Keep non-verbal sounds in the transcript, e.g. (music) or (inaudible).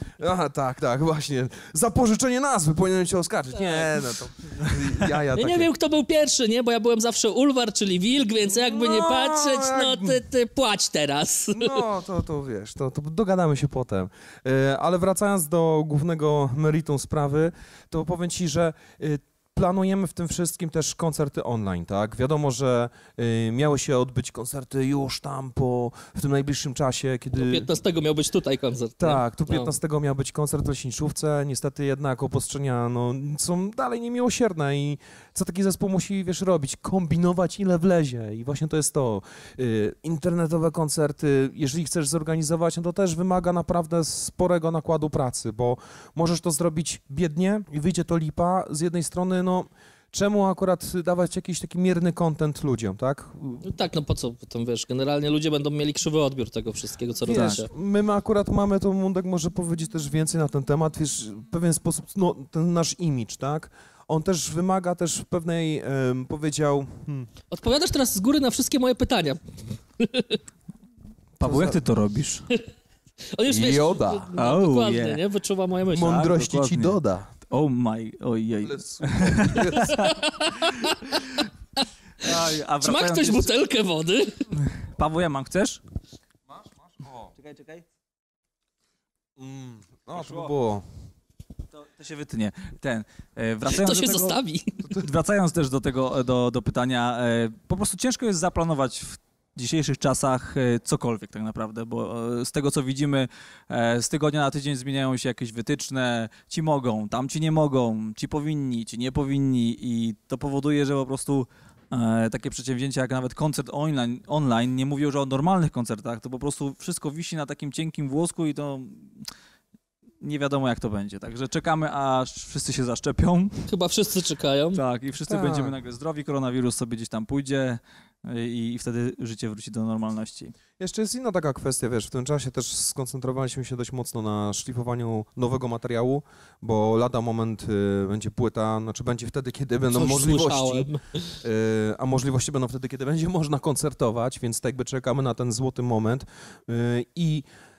Aha, tak, tak, właśnie. Za pożyczenie nazwy powinienem cię oskarżyć. Nie, no to... Ja, ja, Ja nie takie- wiem, kto był pierwszy, nie? Bo ja byłem zawsze Ulwar, czyli wilk, więc jakby nie No, patrzeć, no jak- ty, ty płać teraz. No, to, to wiesz, to, to dogadamy się potem. E, Ale wracając do głównego meritum sprawy, to powiem ci, że e, planujemy w tym wszystkim też koncerty online, tak? Wiadomo, że e, miały się odbyć koncerty już tam po, w tym najbliższym czasie, kiedy... 15 miał być tutaj koncert. nie? Tak, tu No. 15 miał być koncert w Leśniczówce. Niestety jednak obostrzenia no, są dalej niemiłosierne i co taki zespół musi, wiesz, robić? Kombinować ile wlezie i właśnie to jest to. Y, internetowe koncerty, jeżeli chcesz zorganizować, no to też wymaga naprawdę sporego nakładu pracy, bo możesz to zrobić biednie i wyjdzie to lipa. Z jednej strony, no, czemu akurat dawać jakiś taki mierny content ludziom, tak? No tak, no po co potem, wiesz, generalnie ludzie będą mieli krzywy odbiór tego wszystkiego, co Wiesz, robicie. my akurat mamy, to Mundek może powiedzieć też więcej na ten temat, wiesz, w pewien sposób, no, ten nasz image, tak? On też wymaga też pewnej, em, powiedział, hmm, Odpowiadasz teraz z góry na wszystkie moje pytania. (laughs) Paweł, jak ty to robisz? On już wiesz, Joda. No, Oh, dokładnie, yeah. nie? Wyczuwa moje myśli. Mądrości ci dokładnie. doda. Oh my, ojej. Aj, a Czy ma ktoś jeszcze- butelkę wody? Paweł, ja mam, chcesz? czekaj, czekaj. no to by było. To, to się wytnie. Ten, e, To wracając, się do tego, zostawi. (laughs) wracając też do tego, do, do pytania, e, po prostu ciężko jest zaplanować w dzisiejszych czasach e, cokolwiek tak naprawdę, bo e, z tego co widzimy, e, z tygodnia na tydzień zmieniają się jakieś wytyczne, ci mogą, tam ci nie mogą, ci powinni, ci nie powinni i to powoduje, że po prostu takie przedsięwzięcia jak nawet koncert online, online, nie mówię już o normalnych koncertach, to po prostu wszystko wisi na takim cienkim włosku i to nie wiadomo jak to będzie. Także czekamy, aż wszyscy się zaszczepią. Chyba wszyscy czekają. Tak, i wszyscy Tak. będziemy nagle zdrowi, koronawirus sobie gdzieś tam pójdzie y, i, i wtedy życie wróci do normalności. Jeszcze jest inna taka kwestia, wiesz, w tym czasie też skoncentrowaliśmy się dość mocno na szlifowaniu nowego materiału, bo lada moment y, będzie płyta, znaczy będzie wtedy, kiedy będą Coś możliwości. Y, a możliwości będą wtedy, kiedy będzie (laughs) można koncertować, więc tak jakby czekamy na ten złoty moment y, i